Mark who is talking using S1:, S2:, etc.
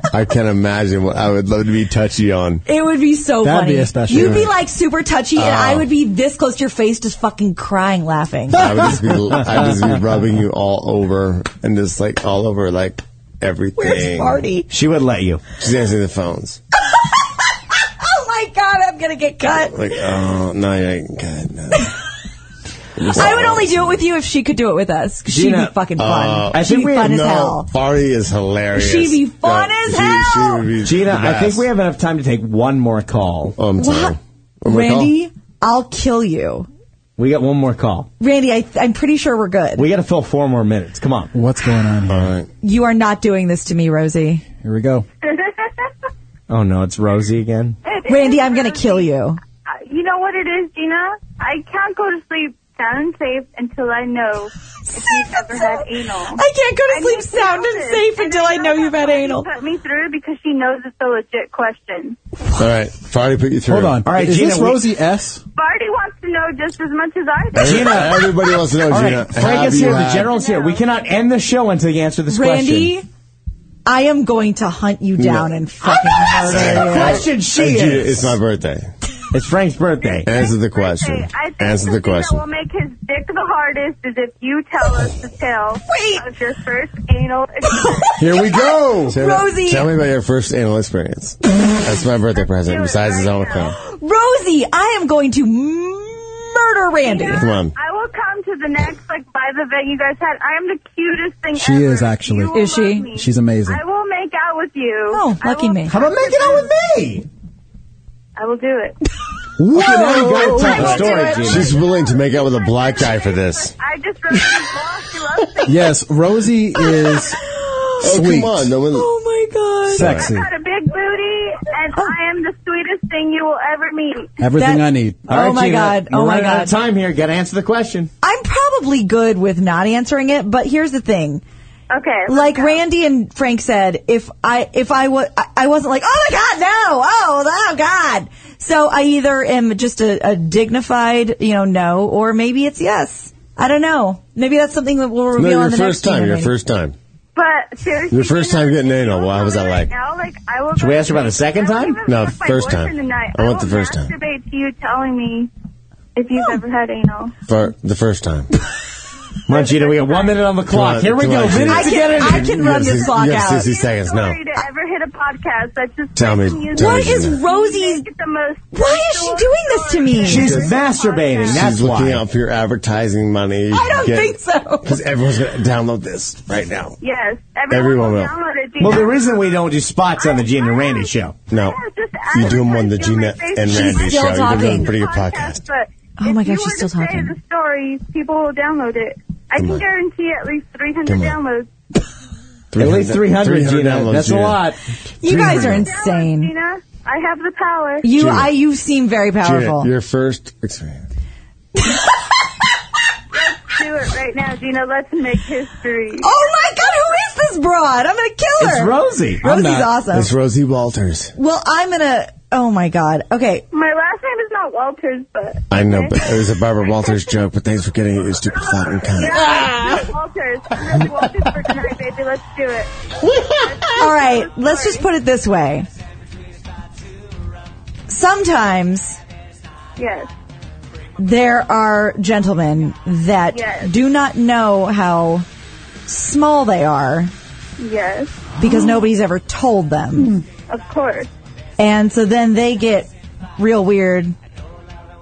S1: I can't imagine what I would love to be touchy on.
S2: It would be so
S3: That'd
S2: funny.
S3: be a special
S2: You'd be
S3: event.
S2: like super touchy, and
S1: Oh.
S2: I would be this close to your face, just fucking crying, laughing.
S1: I would just be, I would just be rubbing you all over and just like all over like everything.
S2: Where's Marty?
S4: She would let you.
S1: She's answering the phones.
S2: Oh my god, I'm gonna get cut.
S1: Like, oh no, you're like, God, no.
S2: I would only do it with you if she could do it with us. 'cause she'd
S4: Gina,
S2: be fucking fun.
S1: uh,
S4: I
S2: she'd
S4: think
S2: be
S4: we-
S2: fun as
S1: no,
S2: hell.
S1: Marty is hilarious.
S2: She'd be fun as
S1: she,
S2: hell.
S1: She would be
S4: Gina,
S1: the
S4: I think
S1: best.
S4: we have enough time to take one more call.
S1: Oh, I'm sorry.
S2: What? Randy, I'll kill you.
S4: We got one more call.
S2: Randy, I, I'm pretty sure we're good.
S4: We got to fill four more minutes. Come on.
S3: What's going on?
S1: All right.
S2: you are not doing this to me, Rosie.
S3: Here we go.
S4: Oh no, it's Rosie again.
S2: Randy, I'm gonna kill you.
S5: Uh, You know what it is, Gina? I can't go to sleep sound and safe until I know if you've ever had anal.
S2: I can't go to sleep
S5: need to
S2: sound
S5: know
S2: and
S5: this,
S2: safe
S5: and
S2: until I know you've had
S5: that's why you
S2: anal.
S5: Put me through because she knows it's a legit question.
S1: All right. Farty put you through.
S3: Hold on.
S4: All right,
S3: Is
S4: Gina,
S3: this
S4: we-
S3: Rosie S?
S5: Barty wants to know just as much as I do.
S1: Every- everybody wants to know,
S4: All
S1: Gina.
S4: right, Frank
S1: have
S4: is
S1: you
S4: here. The
S1: had-
S4: general's here. We cannot end the show until you answer this
S2: Randy,
S4: question.
S2: I am going to hunt you down and fucking
S4: Answer the
S2: murder you.
S4: question. She
S1: Hey, Gina,
S4: is.
S1: it's my birthday.
S4: It's Frank's birthday.
S1: Answer the
S5: Hey,
S1: question.
S5: I think
S1: Answer the
S5: thing
S1: question.
S5: That will make his dick the hardest is if you tell us the tale of your first anal. experience.
S1: Here we go. Tell me-
S2: Rosie.
S1: Tell me about your first anal experience. That's my birthday present, besides his own crown.
S2: Rosie, I am going to murder Randy.
S1: Come on.
S5: I will come to the next like live event you guys had. I am the cutest thing
S3: She
S5: ever.
S3: is actually.
S5: You will
S3: Is she?
S5: love me.
S3: She's amazing.
S5: I will make out with you.
S2: Oh, lucky me.
S5: How
S3: about making out with me?
S5: I will do it.
S1: Whoa!
S5: there you go. Tell the story, Gina.
S1: She's willing to make out with a black guy for this.
S5: I just wrote this blog. She loves me.
S3: Yes, Rosie is sweet.
S1: come on,
S5: Oh my god.
S3: Sexy.
S5: I've got a big booty, and
S2: Oh.
S5: I am the sweetest thing you will ever meet.
S3: Everything I need.
S4: All right, Gina, We're running out of
S2: God.
S4: time here. Got to answer the question.
S2: I'm probably good with not answering it, but here's the thing.
S5: Okay.
S2: Like Randy and Frank said, if I if I was I I wasn't like, oh my god, no, oh oh god. So I either am just a, a dignified, you know, no, or maybe it's yes. I don't know. Maybe that's something that we'll
S1: No,
S2: reveal
S1: your
S2: on the
S1: first
S2: next
S1: time. Your
S2: Gina
S1: first time.
S5: But seriously,
S1: Your first time getting anal. What was that like?
S5: now, like I will.
S1: Should we ask her about the second time? No,
S5: my
S1: first
S5: boyfriend
S1: time.
S5: Tonight.
S1: I want the
S5: will
S1: first time.
S5: Masturbate to you telling me if you've ever had anal.
S1: For the first time.
S4: Come on, Gina. We got one minute on the clock. Here we go. Minute
S5: I
S4: to
S5: can-
S4: get it.
S5: I can
S1: You
S5: run
S1: have
S5: this
S1: six-
S5: clock
S1: you have
S5: out.
S1: 60 seconds. No.
S5: Sorry to ever hit a podcast. That's just
S1: Tell me-
S5: breaking news.
S1: tell me, What is Gina.
S2: Rosie's?
S5: The most
S2: Why is she doing this to me?
S4: She's masturbating. That's
S1: She's looking
S4: why.
S1: out for your advertising money.
S2: I don't think so.
S1: Because everyone's going to download this right now.
S5: Yes,
S1: Everyone will.
S5: download it.
S4: Well, the reason we don't do spots on the Gene and Randy show.
S1: No. You do them on the Gina and
S5: She's
S1: Randy
S5: still
S1: show. You're going to have
S5: talking.
S1: a pretty good podcast.
S5: But
S2: Oh
S5: if
S2: my
S5: you
S2: gosh,
S5: were
S2: she's still
S5: to say
S2: talking.
S5: The story, people will download it. I
S1: Come
S5: can
S1: on.
S5: guarantee at least 300
S1: Come on.
S5: downloads.
S4: At least 300,
S1: 300
S4: Gina.
S1: downloads,
S4: That's a
S1: Gina.
S4: lot.
S2: You guys are
S1: Gina.
S2: insane.
S5: Gina, I have the power.
S2: You
S1: Gina.
S2: I you seem very powerful.
S1: Gina, your first experience.
S5: Do it right now, Gina. Let's make history.
S2: Oh my god, who is this broad? I'm gonna kill her. Rosie's awesome.
S1: It's Rosie Walters.
S2: well, I'm gonna. Oh my god. Okay.
S5: My last name is not Walters, but
S1: I know, but it was a Barbara Walters joke, but thanks for getting it, you stupid fucking cunt.
S2: Ah.
S5: yeah, I'm Walters. I'm really Walters for tonight, baby. Let's do it.
S2: All right. Let's just put it this way. Sometimes
S5: Yes.
S2: there are gentlemen that
S5: Yes.
S2: do not know how small they are
S5: Yes.
S2: because
S4: Oh.
S2: nobody's ever told them,
S5: Of course.
S2: and so then they get real weird.